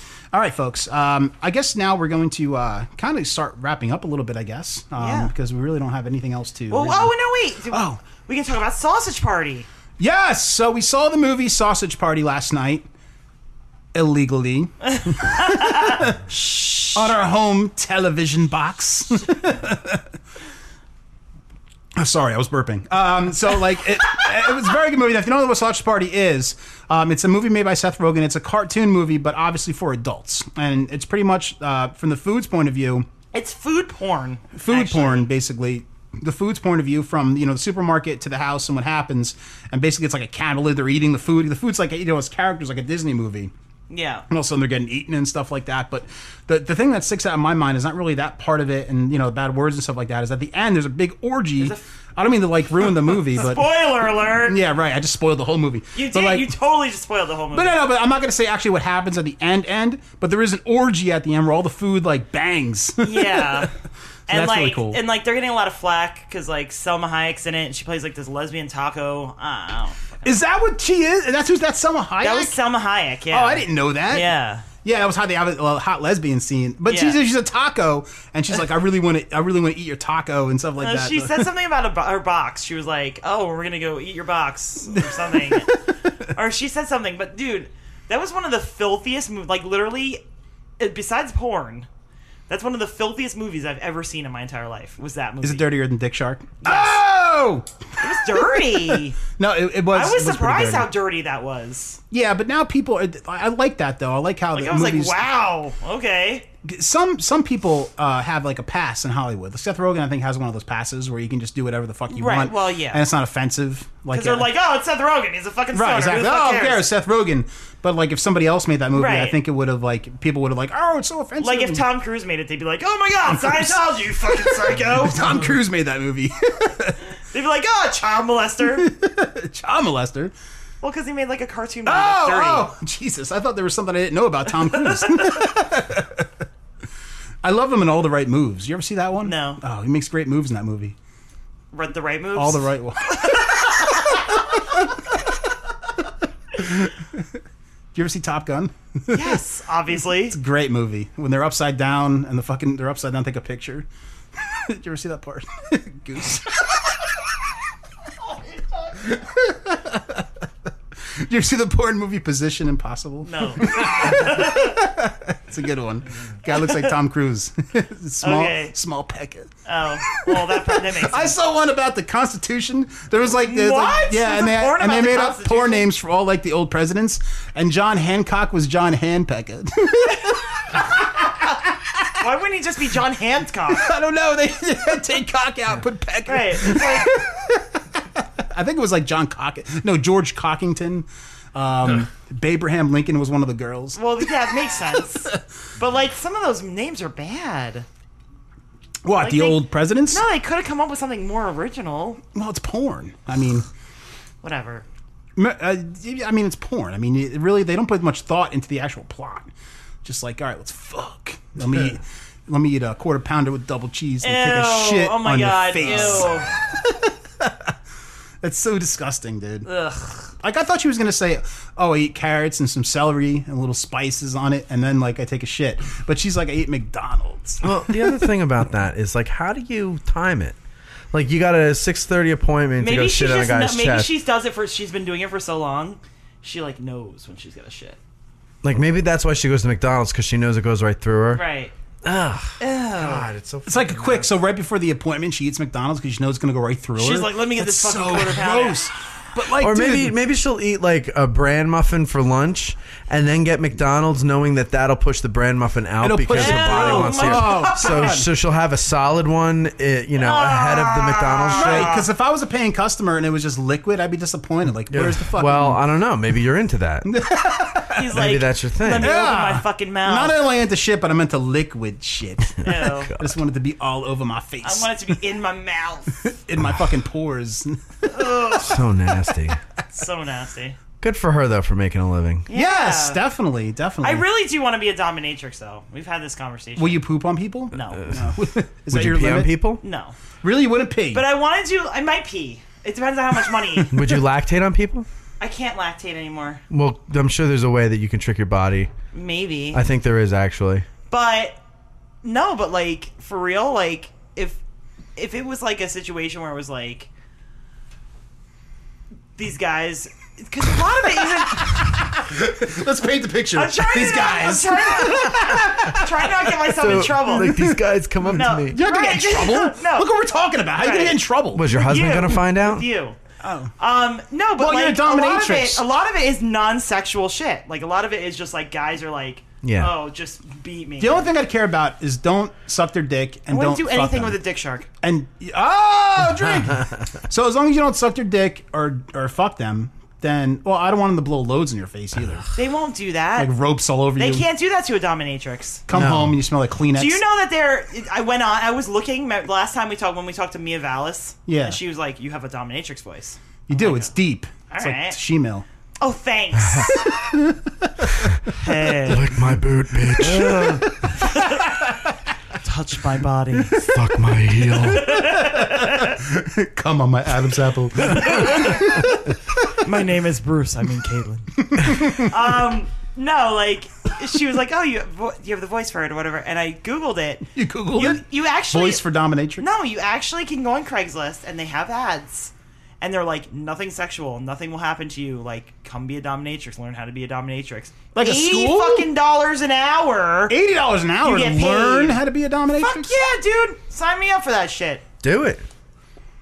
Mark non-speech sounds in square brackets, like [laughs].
All right, folks. Um, I guess now we're going to uh, kind of start wrapping up a little bit. I guess um, Yeah. because we really don't have anything else to. Oh, really- oh, no, wait. Do- Oh. We can talk about Sausage Party. yes. So we saw the movie Sausage Party last night illegally on our home television box. [laughs] I'm sorry, I was burping. Um, so like, it, it was a very good movie. If you don't know what Sausage Party is, um, it's a movie made by Seth Rogen. It's a cartoon movie, but obviously for adults, and it's pretty much uh, from the food's point of view It's [laughs] food porn. food actually. porn basically the food's point of view from you know the supermarket to the house and what happens and basically it's like a cannibal they're eating the food the food's like you know it's characters like a disney movie Yeah. and also they're getting eaten and stuff like that but the, the thing that sticks out in my mind is not really that part of it and you know the bad words and stuff like that is at the end there's a big orgy I i don't mean to like ruin [laughs] the movie but Spoiler alert. yeah right i just spoiled the whole movie You But, did. like- you totally just spoiled the whole movie. but no, no, but I'm not gonna say actually what happens at the end end, but there is an orgy at the end where all the food like bangs. yeah. and that's like, really cool. and like, they're getting a lot of flack because like Selma Hayek's in it, and she plays like this lesbian taco. I don't know. [laughs] is that what she is? That's who's that Selma Hayek? That was Selma Hayek. Yeah. Oh, I didn't know that. Yeah. yeah, that was how they have a hot lesbian scene. But she's Yeah. she's a taco, and she's like, I really want to, I really want to eat your taco and stuff like Uh, that. she [laughs] said something about a bo- her box. She was like, "Oh, we're gonna go eat your box or [laughs] something," or she said something. But dude, that was one of the filthiest movies. Like literally, uh, besides porn, that's one of the filthiest movies I've ever seen in my entire life. Was that movie? Is it dirtier than Dick Shark? Oh It's dirty. no, [laughs] it, it was. I it was pretty surprised dirty. how dirty that was. Yeah, but now people, are, I I like that though. I like how Like, the I was movies. like, "Wow, okay." Some some people uh, have like a pass in Hollywood. Seth Rogen, I think, has one of those passes where you can just do whatever the fuck you Right, want. well, yeah. and it's not offensive. Like Because they're uh, like, "Oh, it's Seth Rogen. He's a fucking Right, stoner. Who exactly. the Oh, fuck who cares, Seth Rogen. But like, if somebody else made that movie, I Right. think it would have like people would have like, oh, it's so offensive. Like if Tom Cruise made it, they'd be like, "Oh my god, Scientology, you fucking [laughs] psycho!" Tom Cruise made that movie, [laughs] They'd be like, "Oh, child molester." child molester. Well, because he made like a cartoon movie that's dirty. oh, Jesus! I thought there was something I didn't know about Tom [laughs] Cruise. [laughs] I love him in all the right moves. You ever see that one? No. Oh, he makes great moves in that movie. Read the right moves. All the [laughs] right ones. Do you ever see Top Gun? [laughs] Yes, obviously. Great movie. When they're upside down and the fucking they're upside down, take a picture. [laughs] Did you ever see that part? [laughs] Goose. Did you ever see the porn movie Position Impossible? no. It's a good one. Guy looks like Tom Cruise. [laughs] small, Okay. small pecker. Oh, well, that, that makes sense. I saw one about the Constitution. There was like, there's like What? yeah, and There's a they, porn and they about the made up porn Constitution? names for [laughs] all like the old presidents. And John Hancock was John Handpecker. Why wouldn't he just be John Hancock? I don't know. They [laughs] take cock out, put peck. Right. It's like, I think it was like John Cock. No, George Cockington. Um, Abraham Lincoln was one of the girls. well, yeah, it makes sense. But like, some of those names are bad. What the they- old presidents? No, they could have come up with something more original. Well, it's porn. I mean, Whatever. m- uh, I mean, it's porn. I mean, it, really, they don't put much thought into the actual plot. Just like, all right, let's fuck. Let me. Let me eat a quarter pounder with double cheese and take a Ew, shit oh my on god. your face. Ew. That's so disgusting, dude. Like I thought she was gonna say, "Oh, I eat carrots and some celery and little spices on it, and then like I take a shit." But she's like, "I eat McDonald's." Well, the other thing about that is like, how do you time it? Like, you got a six thirty appointment to Maybe go she shit on a just kno- guy's maybe chest. she does it for she's been doing it for so long. She like knows when she's gonna shit. Like, maybe that's why she goes to McDonald's because she knows it goes right through her. [laughs] Right. God, it's so. Oh. It's like a quick. So right before the appointment, she eats McDonald's because she knows it's gonna go right through her. She's like, "Let me get That's this fucking so quarter pounder." gross. But like, or maybe dude, maybe she'll eat like a bran muffin for lunch, and then get McDonald's, knowing that that'll push the bran muffin out It'll because push her it body out. wants Oh, to. [laughs] So God. so she'll have a solid one, uh, you know, ahead of the McDonald's shake. Because if I was a paying customer and it was just liquid, I'd be disappointed. Like, where's the fucking? Well, I don't know. Maybe you're into [laughs] that. He's Maybe like, that's your thing. Let me Yeah. open my [laughs] fucking not mouth. only into shit, but I'm into liquid [laughs] shit. Oh, I Ew. just wanted to be all over my face, I want it to be in my mouth. [laughs] in my fucking pores. [laughs] so nasty. so nasty. Good for her though for making a living. Yes, definitely, definitely. I really do want to be a dominatrix, though. We've had this conversation. Will you poop on people? no, [laughs] Is that Would you your pee on limit? people? no. Really, you wouldn't pee. But I wanted to. I might pee. It depends on how much [laughs] money. Would you lactate on people? I can't lactate anymore. Well, I'm sure there's a way that you can trick your body. Maybe. I think there is actually. But no, but like for real, like if if it was like a situation where it was like these guys, because a lot of it isn't. Let's paint the picture. I'm trying [laughs] These to, guys. I'm trying, to, [laughs] trying not to get myself in trouble. [laughs] Like these guys come up No. to me. You're not gonna get in Right. trouble. [laughs] No. Look what we're talking about. How are you gonna Right. get in trouble? Was your husband you. gonna find out? you. Oh. Um, no, but Well, you're like a a, lot of dominatrix. it, a lot of it is non-sexual shit. Like a lot of it is just like guys are like, Yeah. oh, just beat me. the only thing I'd care about is don't suck their dick and I wouldn't don't do fuck anything them. with a dick shark. And oh, drink. [laughs] so as long as you don't suck their dick or or fuck them, then well, I don't want them to blow loads in your face [sighs] either. They won't do that. like ropes all over they you. can't do that to a dominatrix. Come home and you smell like Kleenex. Do you know that there? I went on. I was looking me- last time we talked when we talked to Mia Vallis. Yeah. and she was like, "You have a dominatrix voice." You Oh do. It's deep. it's like right. shemale. Oh, [laughs] thanks. hey, Lick my boot, bitch. touch my body. Fuck my heel. Come on, my Adam's apple. My name is Bruce. I mean Caitlin. [laughs] um, no, like she was like, "Oh, you vo- you have the voice for it or whatever," and I googled it. you Google [laughs] You it. you actually Voice for dominatrix. no, you actually can go on Craigslist and they have ads. And they're like, nothing sexual, nothing will happen to you. Like, come be a dominatrix, learn how to be a dominatrix. Like a eighty school? fucking dollars an hour. Eighty dollars an hour You to get paid. learn how to be a dominatrix. Fuck yeah, dude! Sign me up for that shit. [laughs] Do it.